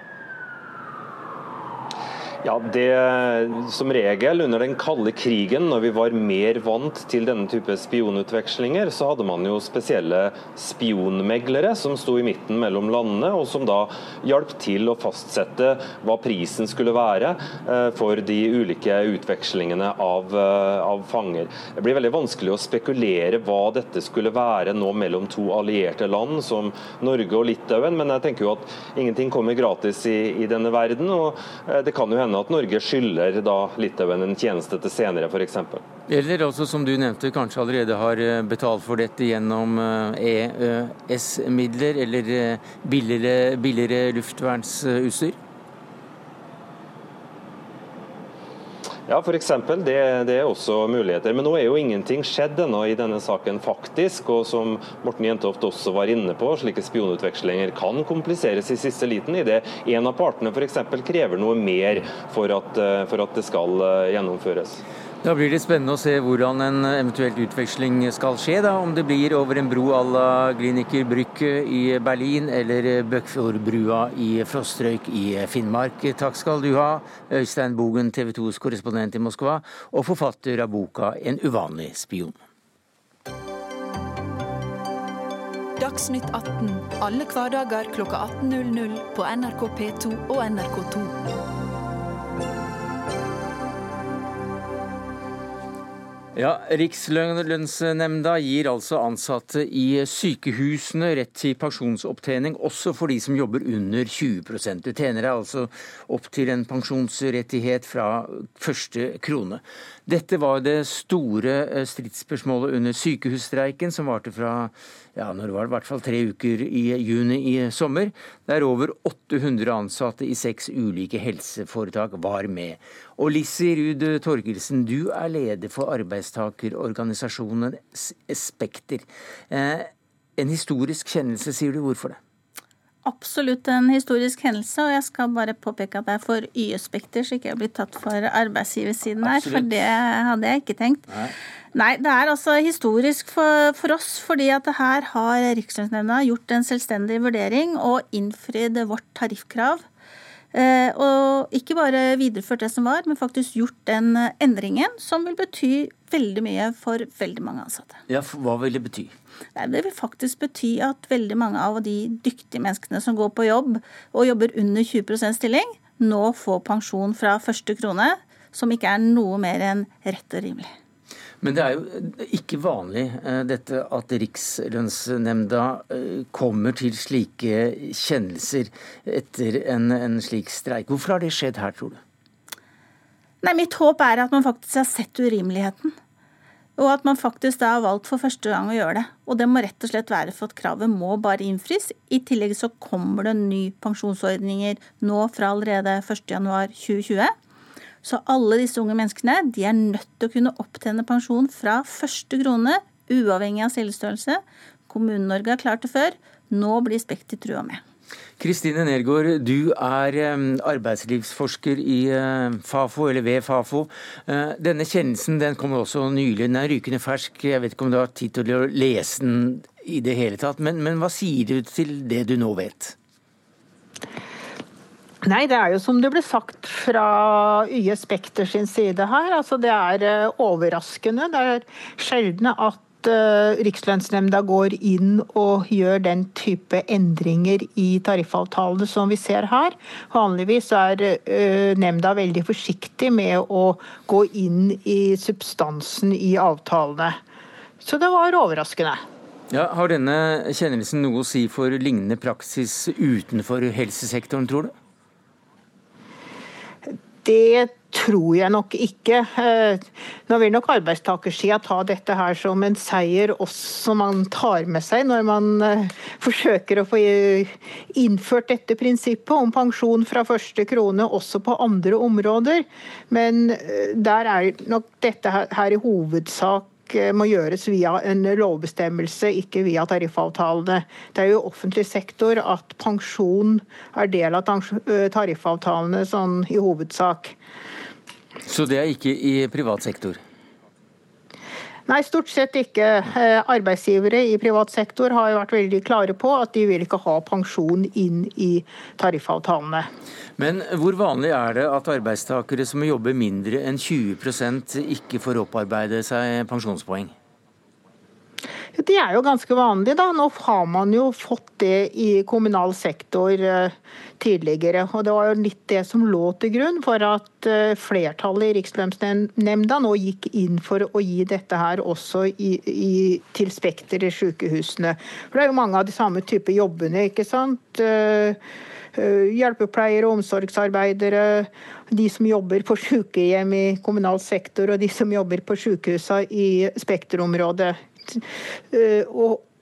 Ja, det Som regel under den kalde krigen, når vi var mer vant til denne type spionutvekslinger, så hadde man jo spesielle spionmeglere som sto i midten mellom landene, og som da hjalp til å fastsette hva prisen skulle være eh, for de ulike utvekslingene av, eh, av fanger. Det blir veldig vanskelig å spekulere hva dette skulle være nå mellom to allierte land som Norge og Litauen, men jeg tenker jo at ingenting kommer gratis i, i denne verden. og eh, det kan jo hende at Norge skylder da Litauen en tjeneste til senere, f.eks. Eller altså, som du nevnte, kanskje allerede har eh, betalt for dette gjennom ES-midler eh, eller eh, billigere, billigere luftvernsutstyr? Ja, f.eks. Det, det er også muligheter. Men nå er jo ingenting skjedd ennå i denne saken, faktisk. Og som Morten Jentoft også var inne på, slike spionutvekslinger kan kompliseres i siste liten, idet en av partene f.eks. krever noe mer for at, for at det skal eh, gjennomføres. Da blir det spennende å se hvordan en eventuelt utveksling skal skje. da, Om det blir over en bro à la Gliniker Brücke i Berlin eller Bøkfjordbrua i Frostrøyk i Finnmark. Takk skal du ha, Øystein Bogen, TV 2s korrespondent i Moskva, og forfatter av boka 'En uvanlig spion'. Dagsnytt 18 alle hverdager kl 18.00 på NRK P2 og NRK2. Ja, Rikslønnsnemnda gir altså ansatte i sykehusene rett til pensjonsopptjening også for de som jobber under 20 Du tjener deg altså opp til en pensjonsrettighet fra første krone. Dette var det store eh, stridsspørsmålet under sykehusstreiken, som varte fra ja, når det i hvert fall tre uker i juni i sommer, der over 800 ansatte i seks ulike helseforetak var med. Og Lissi Ruud Torgelsen, du er leder for arbeidstakerorganisasjonen Spekter. Eh, en historisk kjennelse, sier du. Hvorfor det? Absolutt en historisk hendelse, og jeg skal bare påpeke at det er for Y-spekter, så ikke jeg blir tatt for arbeidsgiversiden her, for det hadde jeg ikke tenkt. Nei. Nei, det er altså historisk for, for oss, fordi at her har Rikslønnsnemnda gjort en selvstendig vurdering og innfridd vårt tariffkrav. Eh, og ikke bare videreført det som var, men faktisk gjort den endringen, som vil bety veldig mye for veldig mange ansatte. Ja, Hva vil det bety? Det vil faktisk bety at veldig mange av de dyktige menneskene som går på jobb og jobber under 20% stilling, nå får pensjon fra første krone, som ikke er noe mer enn rett og rimelig. Men det er jo ikke vanlig eh, dette at Rikslønnsnemnda eh, kommer til slike kjennelser etter en, en slik streik. Hvorfor har det skjedd her, tror du? Nei, Mitt håp er at man faktisk har sett urimeligheten. Og at man faktisk da har valgt for første gang å gjøre det. Og det må rett og slett være for at kravet må bare innfris. I tillegg så kommer det nye pensjonsordninger nå fra allerede 1.1.2020. Så alle disse unge menneskene de er nødt til å kunne opptjene pensjon fra første krone, uavhengig av selvstørrelse. Kommune-Norge har klart det før. Nå blir Spekter trua med. Kristine Nergård, du er arbeidslivsforsker i eh, Fafo, eller ved Fafo. Eh, denne kjennelsen den kom også nylig, den er rykende fersk. Jeg vet ikke om du har tid til å lese den i det hele tatt, men, men hva sier du til det du nå vet? Nei, det er jo som det ble sagt fra YE Spekter sin side her. Altså, det er eh, overraskende. Det er sjelden at uh, Rikslønnsnemnda går inn og gjør den type endringer i tariffavtalene som vi ser her. Vanligvis er uh, nemnda veldig forsiktig med å gå inn i substansen i avtalene. Så det var overraskende. Ja, har denne kjennelsen noe å si for lignende praksis utenfor helsesektoren, tror du? Det tror jeg nok ikke. Eh, nå vil nok arbeidstakersida ta dette her som en seier også man tar med seg når man eh, forsøker å få innført dette prinsippet om pensjon fra første krone også på andre områder. Men eh, der er nok dette her i hovedsak må gjøres via en lovbestemmelse, ikke via tariffavtalene. Det er jo offentlig sektor at pensjon er del av tariffavtalene sånn i hovedsak. Så det er ikke i privat sektor? Nei, stort sett ikke. Eh, arbeidsgivere i privat sektor har jo vært veldig klare på at de vil ikke ha pensjon inn i tariffavtalene. Men hvor vanlig er det at arbeidstakere som jobber mindre enn 20% ikke får opparbeide seg pensjonspoeng? Det er jo ganske vanlig, da. Nå har man jo fått det i kommunal sektor eh, tidligere. Og det var jo litt det som lå til grunn for at eh, flertallet i Rikslønnsnemnda nå gikk inn for å gi dette her også i, i, til Spekter i sykehusene. For det er jo mange av de samme typer jobbene, ikke sant. Hjelpepleiere hjelpepleiere, omsorgsarbeidere, de som jobber på sykehjem i kommunal sektor og de som jobber på sykehusene i Spekterområdet. Eh, og